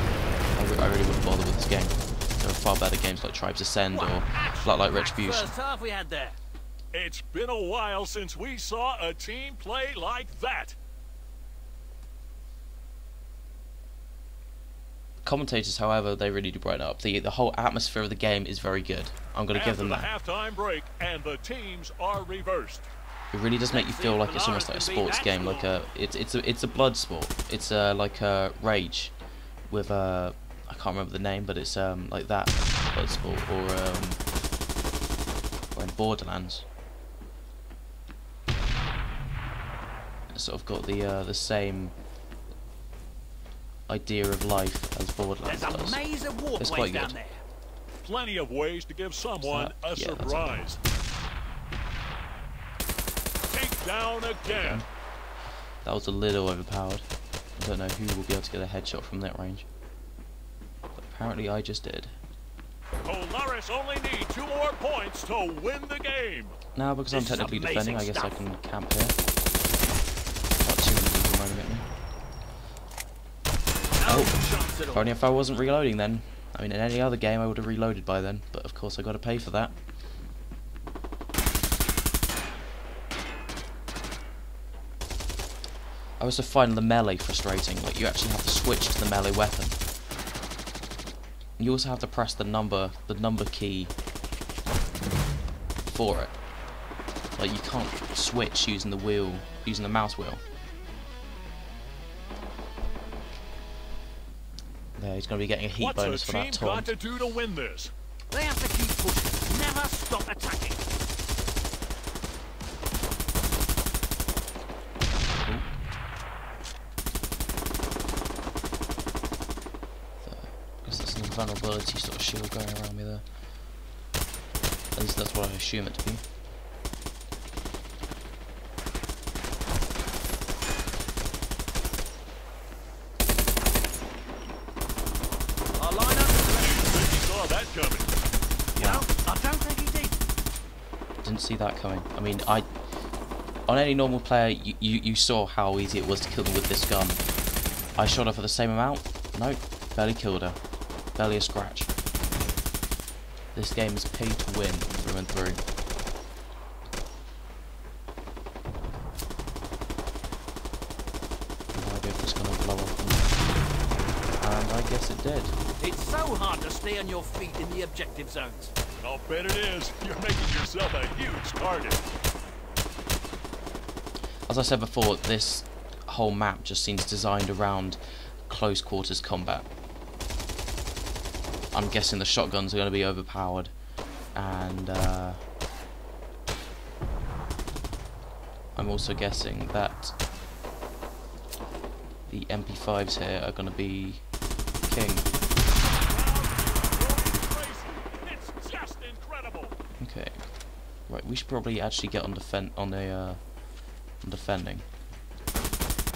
I, re- I really wouldn't bother with this game. There are far better games like Tribes Ascend or action Blacklight Retribution. We had there. It's been a while since we saw a team play like that. Commentators, however, they really do brighten up. The the whole atmosphere of the game is very good. I'm going to give After them the that. halftime break, and the teams are reversed. It really does make you feel like it's almost like a sports game, like a it's it's a it's a blood sport. It's uh, like a rage, with uh, I can't remember the name, but it's um like that sport or um or in Borderlands. It's sort of got the uh, the same idea of life as Borderlands There's a does. maze of It's quite down good. there. Plenty of ways to give someone a yeah, surprise. Take down again. That was a little overpowered. I don't know who will be able to get a headshot from that range. Apparently I just did. Polaris only need two more points to win the game. Now, because I'm technically defending, I guess I can camp here. Got too many people running at me. Oh. only if I wasn't reloading then. I mean, in any other game I would have reloaded by then, but of course I got to pay for that. Oh, I also find the melee frustrating, like you actually have to switch to the melee weapon. You also have to press the number, the number key for it. Like you can't switch using the wheel, using the mouse wheel. There, he's going to be getting a heat What's bonus a for team that got to do to win this? They have to keep pushing. Never stop attacking. Because there's an invulnerability sort of shield going around me there. At least that's what I assume it to be. Our lineup is ready. Think he saw that coming. No, I don't think he did. Didn't see that coming. I mean, I... On any normal player, you, you, you saw how easy it was to kill them with this gun. I shot her for the same amount. Nope. Barely killed her. Barely a scratch. This game is paid to win through and through. No idea if it's going to blow up. And I guess it did. It's so hard to stay on your feet in the objective zones. I'll bet it is. You're making yourself a huge target. As I said before, this whole map just seems designed around close quarters combat. I'm guessing the shotguns are going to be overpowered, and uh, I'm also guessing that the MP5s here are going to be king. Okay, right. We should probably actually get on defend on a uh, on defending.